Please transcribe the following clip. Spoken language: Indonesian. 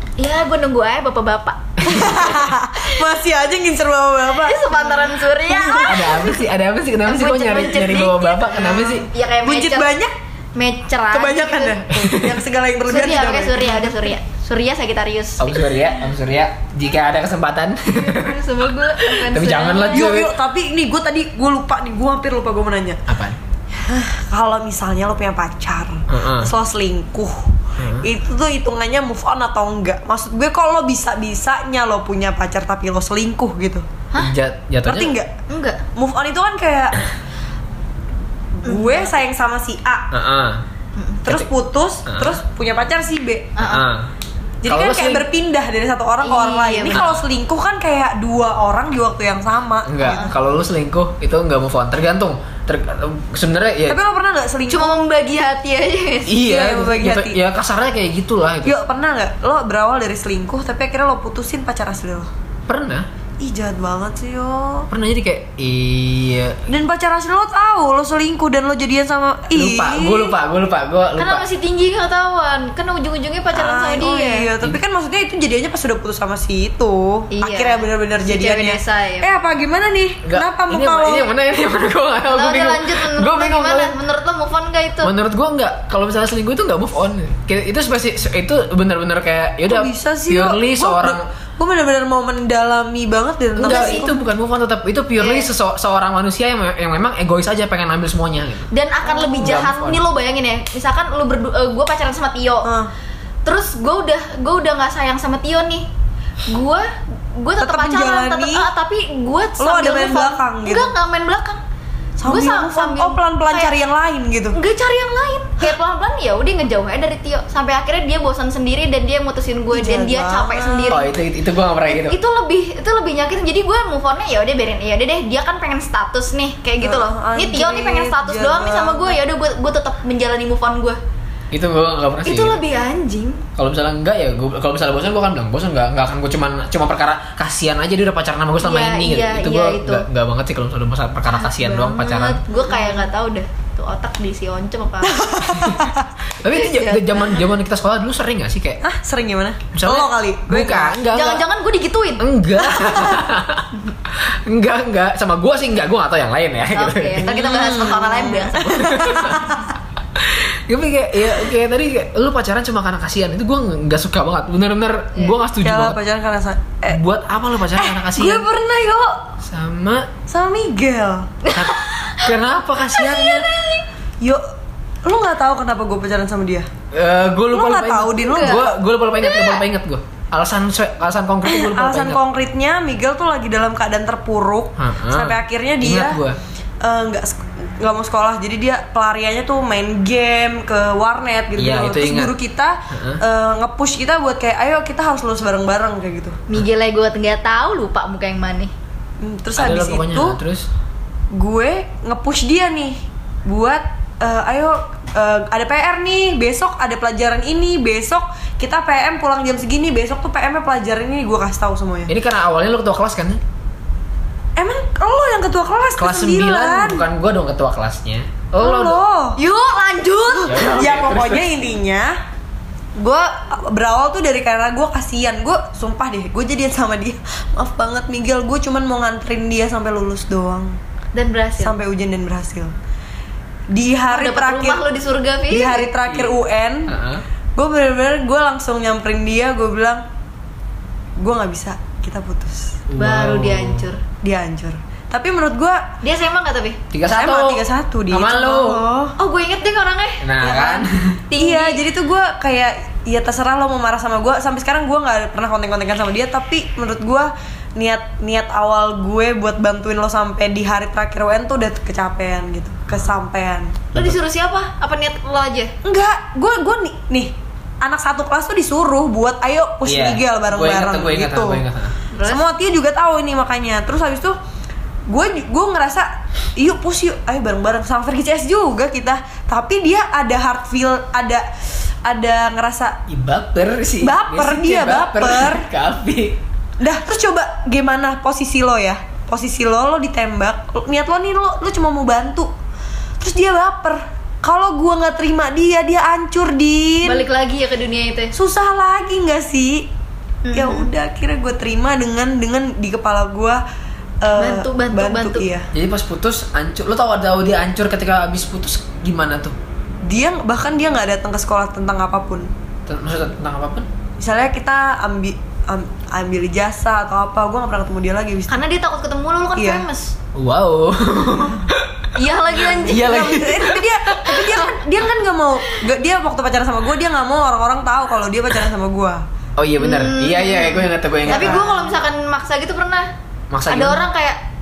ya gua nunggu aja bapak-bapak masih aja ngincer bapak-bapak. ini sepantaran surya Ada apa sih? Ada apa sih? Kenapa sih kok nyari Buncit-buncit nyari bawa dikit. bapak? Kenapa sih? ya? ya kayak Buncit mecer- banyak, mecer aja kebanyakan gitu. ya, dah. Yang segala yang berlebihan Surya, sudah pakai banyak. Surya, ada Surya. Surya Sagittarius. Om Surya, Om Surya, jika ada kesempatan. Sama gue. bukan Tapi Surya. janganlah. Yuk yuk, tapi ini gue tadi gue lupa nih, gue hampir lupa gue mau nanya. Apaan? Kalau misalnya lo punya pacar, Heeh. terus lo selingkuh, itu tuh hitungannya move on atau enggak? Maksud gue kalau lo bisa bisanya lo punya pacar tapi lo selingkuh gitu, Jat- ngerti jatuhnya. nggak? Enggak. Move on itu kan kayak gue sayang sama si A, Heeh. terus putus, Heeh. terus punya pacar si B. Heeh. Jadi Kalau kan lu kayak seling- berpindah dari satu orang ke orang Iya, lain. Ini bener. kalau selingkuh kan kayak dua orang di waktu yang sama. Enggak, kalau lu selingkuh itu enggak move on. Tergantung. Ter, sebenarnya ya Tapi lo pernah nggak selingkuh? Cuma membagi hati aja ya. guys. iya, iya, berbagi gitu. hati. ya kasarnya kayak gitulah gitu. itu. Yuk pernah nggak lo berawal dari selingkuh tapi akhirnya lo putusin pacar asli lo? Pernah, Ih jahat banget sih yo. pernah jadi kayak iya Dan pacar asli lo tahu lo selingkuh dan lo jadian sama Ih. lupa, gue lupa, gue lupa, gue lupa. Karena masih tinggi ketahuan. Kan ujung-ujungnya pacaran Ah, sama oh dia. iya, tapi kan maksudnya itu jadiannya pas udah putus sama si itu. Iya. Akhirnya benar-benar Si jadiannya. cewek desa, ya. Eh apa gimana nih? Enggak, Kenapa ini muka yang- lo? Ini yang mana ini yang mana gue nggak tahu, gue Lalu dia bingung. lanjut menurut Gue lo bingung. gimana? Menurut lo move on gak itu? Menurut gue enggak, kalau misalnya selingkuh itu enggak move on. Kayak itu pasti itu benar-benar kayak ya udah Kok bisa sih purely seorang gue benar-benar mau mendalami banget deh tentang Enggak, selingkuh. itu bukan move on tetap itu purely Iya. sese- seorang manusia yang, me- yang memang egois aja pengen ambil semuanya gitu. dan akan lebih Nggak jahat move on. nih lo bayangin ya misalkan lo berdua gue pacaran sama Tio Ah. terus gue udah gue udah nggak sayang sama Tio nih gue gue tetap Tetap pacaran tetap menjalani. ah, tapi gue Lo ada main belakang gitu? enggak nggak main belakang sambil, Gua sam- move on. oh pelan-pelan kayak- cari yang lain gitu. nggak cari yang lain kayak pelan-pelan ya udah ngejauh aja dari Tio sampai akhirnya dia bosan sendiri dan dia mutusin gue Ih, dan jahat dia capek banget. sendiri Oh, itu itu, itu gue enggak pernah gitu. itu lebih itu lebih nyakitin jadi gue move onnya ya udah biarin ya udah deh dia kan pengen status nih kayak gitu Oh, loh ini Tio nih anjir, pengen status jahat doang nih sama gue ya udah gue gue tetap menjalani move on gue Itu gue enggak pernah sih. itu lebih anjing Kalau misalnya enggak ya, gua, kalau misalnya bosan gue kan bilang bosan enggak, enggak akan gue cuman cuma perkara kasihan aja dia udah pacaran sama gue selama Iya, ini iya, gitu. Itu iya, gue itu. enggak, enggak banget sih kalau misalnya masalah perkara kasihan doang pacaran. gue kayak nggak tahu dah tuh otak diisi oncem apa Tapi itu Iya. j- zaman zaman kita sekolah dulu sering gak sih kayak Ah, sering gimana? misalnya- lo kan kali. Gue Bukan, enggak. enggak. jangan-jangan gue digituin Enggak. enggak, enggak. Sama gua sih enggak, gua gak tau yang lain ya. oke gitu. ntar kita bahas perkara lain bilang Tapi kayak, ya, kayak tadi kayak, lu pacaran cuma karena kasihan. Itu gua enggak suka banget. Bener-bener gua gak setuju Ya lah, banget. pacaran Eh, karena sa- eh, Buat apa lu pacaran karena gue kasihan? pernah yo Sama sama Miguel. ka- kenapa kasihannya? Yo, lo nggak tahu kenapa gue pacaran sama dia? Eh, gua Lu lupa lupa nggak tahu, Din, lu nggak- Gua gua lupa lupa ingat, lupa lupa ingat gua. Alasan se- alasan konkret gua lupa lupa Alasan ingat. konkretnya Miguel tuh lagi dalam keadaan terpuruk Ha-ha. sampai akhirnya dia Ingat gua. eh, nggak sek- nggak mau sekolah jadi dia pelariannya tuh main game ke warnet gitu Iya, itu terus ingat. guru kita Ha-ha. eh, nge-push kita buat kayak ayo kita harus lulus bareng-bareng kayak gitu Miguel gue nggak tahu lupa muka yang mana Hmm, terus Ada lah habis pokoknya. itu Terus gue nge-push dia nih buat eh, ayo eh, ada PR nih besok ada pelajaran ini besok kita PM pulang jam segini besok tuh PM-nya pelajaran ini gue kasih tahu semuanya ini karena awalnya lu ketua kelas kan? emang lo yang ketua kelas Kelas 9 bukan gua dong ketua kelasnya. Oh, Lu dong. yuk lanjut Ya udah, ya oke, pokoknya intinya gue berawal tuh dari karena gue kasihan gue sumpah deh gue jadian sama dia maaf banget Miguel gue cuman mau nganterin dia sampai lulus doang dan berhasil sampai ujian dan berhasil di hari dapat terakhir rumah lo di surga Vi di hari terakhir Iya. UN Heeh. gue bener-bener gue langsung nyamperin dia gue bilang gue nggak bisa kita putus Wow. baru dihancur dia hancur tapi menurut gue dia SMA nggak tapi tiga satu SMA 31 dia sama lu oh gue inget deh orangnya nah Ya kan kan? Iya, jadi tuh gue kayak ya terserah lo mau marah sama gue. Sampai sekarang gue nggak pernah konten-kontenkan sama dia. Tapi menurut gue niat niat awal gue buat bantuin lo sampai di hari terakhir UN tuh udah kecapean gitu, kesampean. lo disuruh siapa apa niat lo aja Enggak, gue gue nih, nih anak satu kelas tuh disuruh buat ayo push Iya. Miguel bareng-bareng Gua ingat, gitu. gua ingat, gua ingat. Terus? Semua Tia juga tahu ini makanya. Terus habis itu gue gue ngerasa yuk push yuk ayo bareng-bareng sama Fergie CS juga kita. Tapi dia ada hard feel, ada ada ngerasa Ih, baper sih Baper, sih dia kayak baper. Kapi. dah terus coba gimana posisi lo ya posisi lo lo ditembak lo- niat lo nih lo lo cuma mau bantu terus dia baper kalau gua nggak terima dia dia hancur din balik lagi ya ke dunia itu ya? susah lagi nggak sih ya udah akhirnya gue terima dengan dengan di kepala gua eh, Bantu, bantu, bantu. iya jadi pas putus hancur lo tau tahu dia hancur ketika habis putus gimana tuh dia bahkan dia nggak datang ke sekolah tentang apapun Ten- maksudnya tentang apapun misalnya kita ambil ambil jasa atau apa gua nggak pernah ketemu dia lagi abis itu. karena dia takut ketemu lo lo kan Iya. famous wow iya lagi anjing iya lagi Eh, tapi dia tapi dia kan dia kan nggak mau nggak- dia waktu pacaran sama gue dia nggak mau orang-orang tahu kalau dia pacaran sama gue oh iya benar Hmm. iya iya gue ingat gue ingat tapi gue kalau misalkan maksa gitu pernah Maksa ada gimana? orang kayak